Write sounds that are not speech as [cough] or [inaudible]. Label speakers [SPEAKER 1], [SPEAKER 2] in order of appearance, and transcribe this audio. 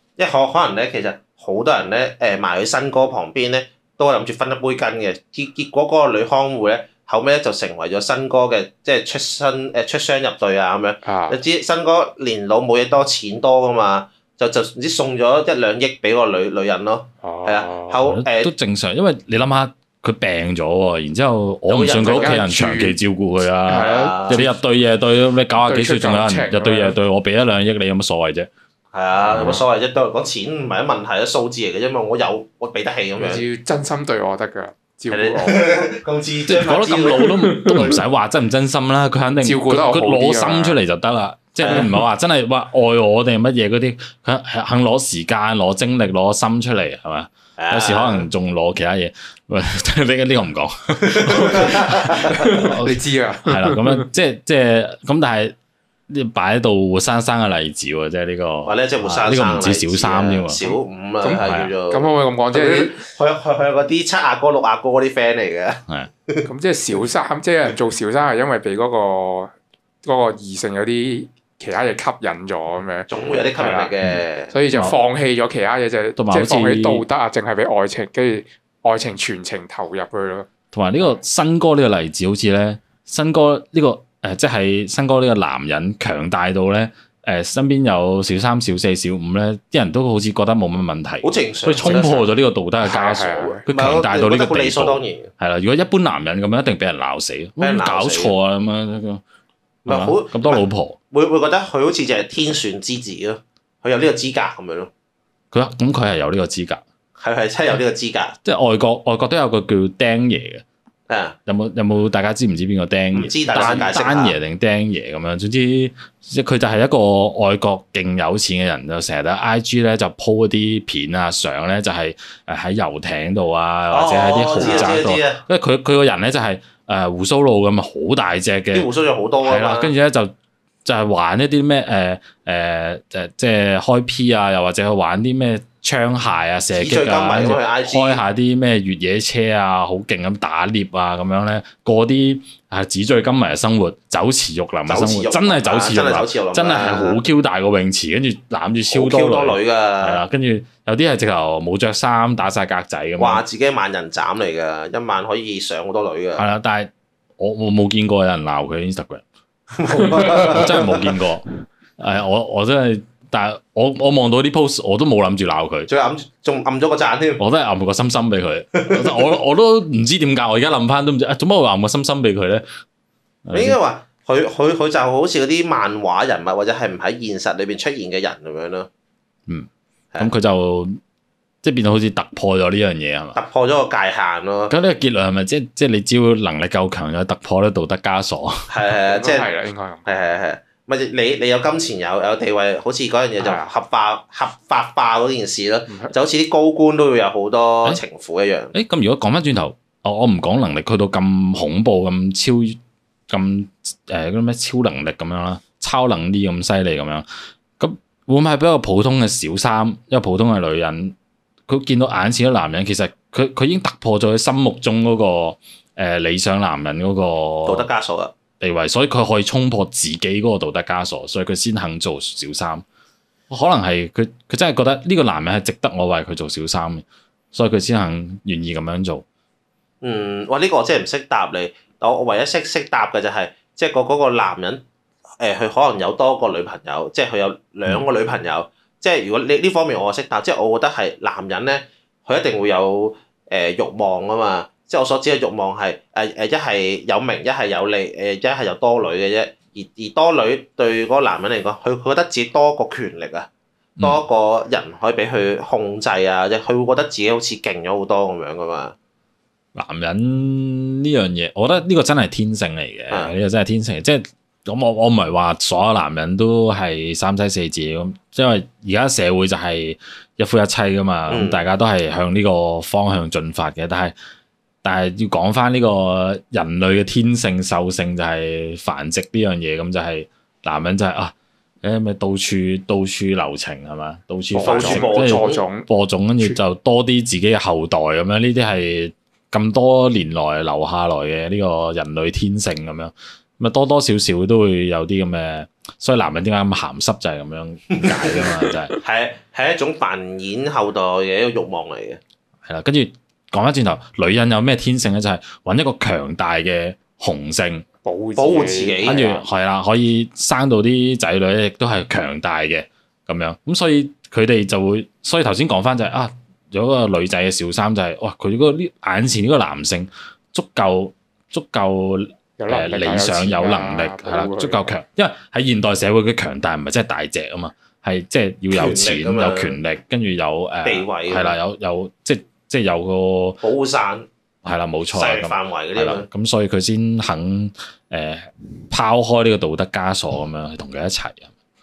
[SPEAKER 1] 一可可能咧，其實好多人咧，誒埋佢新歌旁邊咧，都諗住分一杯羹嘅。結結果嗰個女看護咧，後尾咧就成為咗新歌嘅，即係出新誒出雙入對啊咁樣。
[SPEAKER 2] 啊
[SPEAKER 1] 你知新歌年老冇嘢多錢多噶嘛，就就唔知送咗一兩億俾個女女人咯。
[SPEAKER 2] 係
[SPEAKER 1] 係啊
[SPEAKER 2] 哦
[SPEAKER 1] 後誒
[SPEAKER 3] 哦都正常，因為你諗下佢病咗喎，然之後我唔信佢屋企人長期照顧佢
[SPEAKER 2] 係
[SPEAKER 3] 啊。
[SPEAKER 2] 啊
[SPEAKER 1] 啊
[SPEAKER 3] 你日對夜對，你九啊廿幾歲仲有
[SPEAKER 2] 對
[SPEAKER 3] 人
[SPEAKER 2] 出咁
[SPEAKER 3] 日對夜對，我俾一兩億你有乜所謂啫？
[SPEAKER 1] 係啊，有乜所謂啫？對我嚟講錢唔係一問題啊，數字嚟嘅啫嘛。我有我俾得起咁
[SPEAKER 2] 你
[SPEAKER 1] 樣。
[SPEAKER 2] 要真心對我得㗎，照顧我。
[SPEAKER 1] [laughs] 咁自
[SPEAKER 3] 即係講得咁老都唔都唔使話真唔真心啦，佢肯定
[SPEAKER 2] 照顧
[SPEAKER 3] 佢
[SPEAKER 2] 得我
[SPEAKER 3] 佢
[SPEAKER 2] 好啲
[SPEAKER 3] 攞
[SPEAKER 2] 啊
[SPEAKER 3] 心出嚟就得啦。即係佢唔係話真係話愛我定乜嘢嗰啲，佢肯肯攞時間、攞精力、攞心出嚟係嘛？有時可
[SPEAKER 1] 啊
[SPEAKER 3] 能仲攞其他嘢， [laughs] 喂，呢呢個唔講。
[SPEAKER 2] [laughs] 你知啊，
[SPEAKER 3] 系啦，咁
[SPEAKER 1] [laughs]
[SPEAKER 3] 樣即係即係咁，但係呢擺到活生生嘅例子喎，即係呢個，
[SPEAKER 1] 或者即係活生
[SPEAKER 3] 呢
[SPEAKER 1] 生
[SPEAKER 3] 個唔止
[SPEAKER 1] 例子
[SPEAKER 3] 小三添
[SPEAKER 1] 啊
[SPEAKER 3] 喎，
[SPEAKER 1] 小五啊，
[SPEAKER 2] 咁
[SPEAKER 1] 係叫
[SPEAKER 2] 咁
[SPEAKER 1] 做
[SPEAKER 2] 可唔可以咁講？即係
[SPEAKER 1] 佢佢佢嗰啲七阿哥六阿哥嗰啲 friend 嚟嘅，
[SPEAKER 2] [laughs] 咁即係小三，即係有人做小三係因為俾嗰個嗰個異性有啲其他嘢吸引咗咁樣，
[SPEAKER 1] 總會有啲吸引力
[SPEAKER 3] 啊
[SPEAKER 1] 嘅。
[SPEAKER 2] 所以就放棄咗其他嘢，就
[SPEAKER 3] 同埋
[SPEAKER 2] 即
[SPEAKER 3] 好
[SPEAKER 2] 係
[SPEAKER 3] 似
[SPEAKER 2] 放棄道德啊，淨係俾愛情，跟住愛情全程投入去咯。
[SPEAKER 3] 同埋呢個新歌呢個例子，好似咧新歌呢、個誒、呃即係新歌呢個男人強大到咧誒、呃身邊有小三、小四、小五咧，啲人都好似覺得冇乜問題
[SPEAKER 1] 好，正常。
[SPEAKER 3] 佢衝破咗呢個道德嘅枷鎖
[SPEAKER 2] 係啊係啊，
[SPEAKER 3] 佢強大到呢個
[SPEAKER 1] 唔係我覺得好
[SPEAKER 3] 地
[SPEAKER 1] 理所當
[SPEAKER 3] 步。
[SPEAKER 1] 然嘅，
[SPEAKER 3] 係啦，如果一般男人咁樣，一定俾人鬧死，
[SPEAKER 1] 俾人
[SPEAKER 3] 咁
[SPEAKER 1] 鬧死
[SPEAKER 3] 搞錯啊咁樣，係
[SPEAKER 1] 咪
[SPEAKER 3] 嘛
[SPEAKER 1] 好
[SPEAKER 3] 咁多老婆，
[SPEAKER 1] 會會覺得佢好似就係天選之子咯，佢有呢個資格咁樣咯，
[SPEAKER 3] 佢咁佢係有呢個資格。
[SPEAKER 1] 係係真係有呢個資格
[SPEAKER 3] 即係外國外國都有個叫釘爺嘅，
[SPEAKER 1] 啊！
[SPEAKER 3] 有冇有冇大家知唔知邊個釘爺？
[SPEAKER 1] 唔知大家
[SPEAKER 3] 單
[SPEAKER 1] 解釋下
[SPEAKER 3] 單爺定釘爺咁樣，總之即係佢就係一個外國勁有錢嘅人，就成日喺 I G 咧就 po 一啲片啊相咧，就係誒喺遊艇度啊，或者喺啲
[SPEAKER 1] 哦
[SPEAKER 3] 豪
[SPEAKER 1] 知啊
[SPEAKER 3] 宅
[SPEAKER 1] 知
[SPEAKER 3] 度，
[SPEAKER 1] 啊
[SPEAKER 3] 因
[SPEAKER 1] 知啊，
[SPEAKER 3] 為佢佢個人咧就係誒胡鬚佬咁啊，好大隻嘅
[SPEAKER 1] 啲。胡鬚有好多啊
[SPEAKER 3] 係啦
[SPEAKER 1] 嘛，，
[SPEAKER 3] 跟住咧就就係玩一啲咩誒誒誒，即係開 P 啊，又或者去玩啲咩槍械啊、射擊啊，
[SPEAKER 1] 紙醉金迷咁去 IG
[SPEAKER 3] 開下啲咩越野車啊，好勁咁打獵啊，咁樣咧過啲啊紙醉金迷嘅生活，酒池肉林嘅
[SPEAKER 1] 走
[SPEAKER 3] 生
[SPEAKER 1] 似
[SPEAKER 3] 活，啊真係酒池肉
[SPEAKER 1] 真係走
[SPEAKER 3] 林，
[SPEAKER 1] 似肉林啊，
[SPEAKER 3] 真係好 Q 大個泳池，跟住攬住超
[SPEAKER 1] 好 Q
[SPEAKER 3] 多女，
[SPEAKER 1] 女
[SPEAKER 3] 係
[SPEAKER 1] 㗎，
[SPEAKER 3] 啦，跟住有啲係直頭冇着衫，打晒格仔咁
[SPEAKER 1] 話
[SPEAKER 3] 樣，
[SPEAKER 1] 自己萬人斬嚟㗎，一萬可以上好多女
[SPEAKER 3] 係
[SPEAKER 1] 㗎，
[SPEAKER 3] 啦，但係我我冇見過有人鬧佢 Instagram。我真係冇見過。誒，我我真係，但係我我望到啲 post，我都冇諗住鬧佢，
[SPEAKER 1] [laughs] 仲暗仲暗咗個讚添。
[SPEAKER 3] 我都係暗個心心俾佢。我我都唔知點解，我而家諗翻都唔知，啊，做乜我暗個心心俾佢咧？
[SPEAKER 1] 你應該話佢佢佢就好似嗰啲漫畫人物或者係唔喺現實裏邊出現嘅人咁樣咯，
[SPEAKER 3] 咁佢就即係變到好似突破咗呢樣嘢係嘛？
[SPEAKER 1] 突破咗個界限咯，
[SPEAKER 3] 咁呢個結論係咪即係即係你只要能力夠強，有突破咧道德枷鎖？
[SPEAKER 1] 係係係即係
[SPEAKER 2] 係啦，應該咁。
[SPEAKER 1] 係係係，咪你你有金錢有有地位，好似嗰樣嘢就
[SPEAKER 2] 係啊
[SPEAKER 1] 合法合法化嗰件事咯，
[SPEAKER 2] 唔係
[SPEAKER 1] 就好似啲高官都會有好多
[SPEAKER 3] 誒
[SPEAKER 1] 情婦一樣，
[SPEAKER 3] 誒咁如果講翻轉頭，哦我我唔講能力去到咁恐怖、咁超、咁呃誒嗰啲咩超能力咁樣啦，超能力咁犀利咁樣，咁會唔會係俾一個普通嘅小三，一個普通嘅女人，佢見到眼前嘅男人，其實佢佢已經突破咗佢心目中嗰、個、誒理想男人嗰
[SPEAKER 1] 道
[SPEAKER 3] 個
[SPEAKER 1] 德枷鎖啦。啊
[SPEAKER 3] 地位，所以佢可以衝破自己嗰個道德枷鎖，所以佢先肯做小三。可能係佢佢真係覺得呢個男人係值得我為佢做小三嘅，所以佢先肯願意咁樣做。
[SPEAKER 1] 嗯，哇！呢、個我真係唔識答你，我我唯一識識答嘅就係、即係個嗰個男人，誒、佢可能有多個女朋友，即係佢有兩個女朋友，即係如果呢呢方面我識答，即係我覺得係男人咧，佢一定會有誒、欲望啊嘛，即係我所指嘅欲望係誒誒一係有名，一係有利，誒、一係有多女嘅啫，而而多女對嗰個男人嚟講，佢佢覺得自己多個權力啊。
[SPEAKER 3] 嗯
[SPEAKER 1] 多一個人可以俾佢控制啊，即係佢會覺得自己好似勁咗好多咁樣噶嘛。
[SPEAKER 3] 男人呢樣嘢，我覺得呢個真係天性嚟嘅，
[SPEAKER 1] 啊
[SPEAKER 3] 呢個真係天性。即係咁，我我唔係話所有男人都係三妻四妾咁，因為而家社會就係一夫一妻噶嘛，咁、
[SPEAKER 1] 嗯
[SPEAKER 3] 大家都係向呢個方向進發嘅。但係但係要講翻呢個人類嘅天性獸性就係繁殖呢樣嘢，咁就係男人就係、啊，誒咪到處到處留情係嘛，到處
[SPEAKER 2] 到
[SPEAKER 3] 繁
[SPEAKER 2] 處
[SPEAKER 3] 殖，
[SPEAKER 2] 播
[SPEAKER 3] 跟住
[SPEAKER 2] 錯種，
[SPEAKER 3] 播種，跟住就多啲自己嘅後代咁樣，呢啲係咁多年來留下來嘅呢個人類天性咁樣，咁啊多多少少都會有啲咁嘅，所以男人點解咁鹹濕就係咁樣解噶嘛，就係
[SPEAKER 1] 係係一種繁衍後代嘅一個慾望嚟嘅。
[SPEAKER 3] 係啦。跟住講翻轉頭，女人有咩天性咧？就係、揾一個強大嘅雄性，
[SPEAKER 2] 保護
[SPEAKER 1] 保護自己
[SPEAKER 3] 跟住係啦，可以生到啲仔女，亦都係強大嘅咁樣。咁所以佢哋就會，所以頭先講翻就係、啊，有個女仔嘅小三就係、哇，佢嗰個呢眼前呢個男性足夠足夠
[SPEAKER 2] 有
[SPEAKER 3] 誒
[SPEAKER 2] 能力啊
[SPEAKER 3] 理想有能力
[SPEAKER 1] 啊
[SPEAKER 3] 係啦，足夠。強，因為喺現代社會嘅強大唔係真係大隻啊嘛，係即係要有錢
[SPEAKER 1] 權力啊嘛
[SPEAKER 3] 有權力，跟住有誒、
[SPEAKER 1] 地位啊
[SPEAKER 3] 係啦，有有即即係有個
[SPEAKER 1] 保護傘
[SPEAKER 3] 係啦，冇錯啦
[SPEAKER 1] 勢力
[SPEAKER 3] 咁。
[SPEAKER 1] 範圍
[SPEAKER 3] 係
[SPEAKER 1] 嗰啲
[SPEAKER 3] 啦
[SPEAKER 1] 嘛，，
[SPEAKER 3] 咁所以佢先肯誒、呃、拋開呢個道德枷鎖咁樣，同佢一齊啊。